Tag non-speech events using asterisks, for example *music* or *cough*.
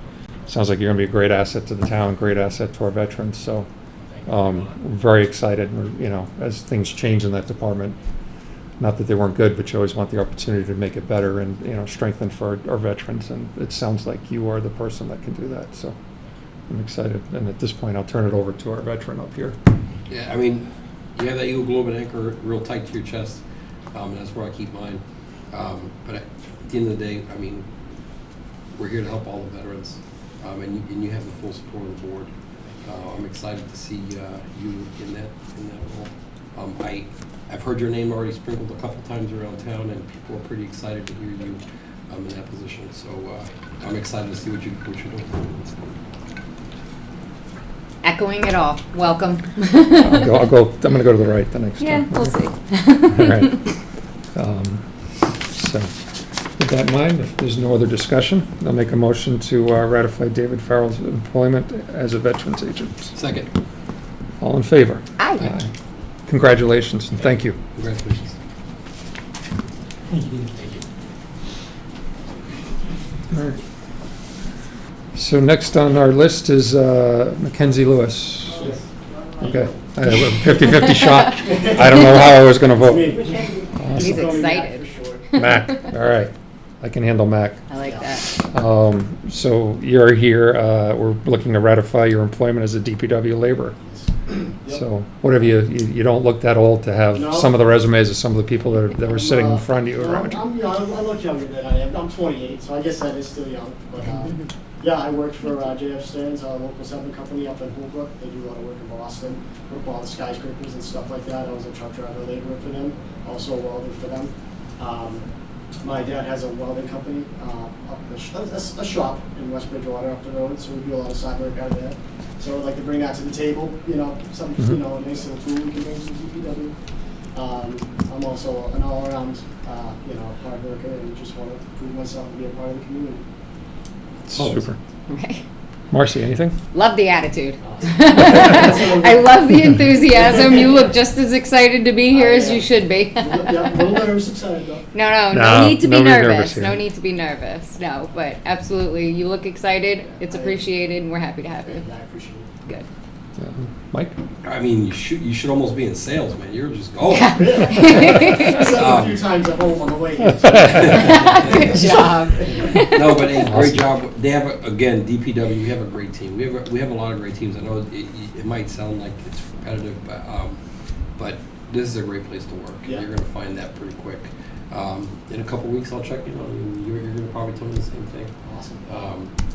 sounds like you're gonna be a great asset to the town, great asset to our veterans, so, um, very excited, We're, you know, as things change in that department. Not that they weren't good, but you always want the opportunity to make it better and, you know, strengthen for our, our veterans, and it sounds like you are the person that can do that, so. I'm excited, and at this point, I'll turn it over to our veteran up *laughs* here. Yeah, I mean, you have that Eagle Globe and anchor real tight to your chest, um, and that's where I keep mine. Um, but at the end of the day, I mean, we're here to help all the veterans, um, and, you, and you have the full support of the board. Uh, I'm excited to see uh, you in that in that role. Um, I I've heard your name already sprinkled a couple times around town, and people are pretty excited to hear you um, in that position. So uh, I'm excited to see what you what you're doing. Echoing it all. Welcome. I'll go, I'll go, I'm gonna go to the right the next Yeah, time. *laughs* we'll see. All right. *laughs* Um, So, with that in mind, if there's no other discussion, I'll make a motion to uh, ratify David Farrell's employment as a veterans agent. Second, All in favor? Aye. Congratulations, and thank you. congratulations. Thank you. All right. So next on our list is uh, Mackenzie Lewis. Okay, I have a 50/50 shot. I don't know how I was gonna vote. He's Awesome. excited. Mac, *laughs* all right, I can handle Mac. I like that. Um, so you're here, uh, we're looking to ratify your employment as a DPW laborer. So whatever you, you, you don't look that old to No. have some of the resumes of some of the people that, are- that were sitting in front of you Oh, Uh, around you. I'm, you know, I'm- I look younger than I am. I'm 28, so I guess that is still young. But uh, yeah, I worked for uh, JF Stearns, a local settlement company up in Holbrook. They do a lot of work in Boston, work with all the skyscrapers and stuff like that. I was a truck driver laborer for them, also a welder for them. Um, my dad has a welding company uh, up the sh- a, a- a shop in West Bridgewater up the road, so we do a lot of side work out of there. So I'd like to bring that to the table, you know, some Mhm. you know, a nice little tool we can bring to DPW. Um, I'm also an all-around, uh, you know, hard worker and just want to prove myself and be a part of the community. Oh. Super. Okay. Marcy, anything? Love the *laughs* attitude. *laughs* Awesome. I love the enthusiasm. You look just as excited to be here I as am. you should be. *laughs* yeah, a little nervous, excited though. *laughs* No, no, no, No, need to no be need nervous nervous. here. No need to be nervous. No, but absolutely, you look excited. It's I- appreciated, and we're happy to have you. And I appreciate *laughs* it. Good. Yeah. Uh, Mike? I mean, you should you should almost be in sales, man. You're just going. I said it a few Um, times at home on the way here. *laughs* Good job. *laughs* No, but hey, great Awesome. job. They have a- again DPW. We have a great team. We have a, we have a lot of great teams. I know it, it, it might sound like it's repetitive, but um, but this is a great place to work. Yeah. You're going to find that pretty quick. Um, in a couple weeks, I'll check in on you. and You're, you're going to probably tell me the same thing. Awesome. Um,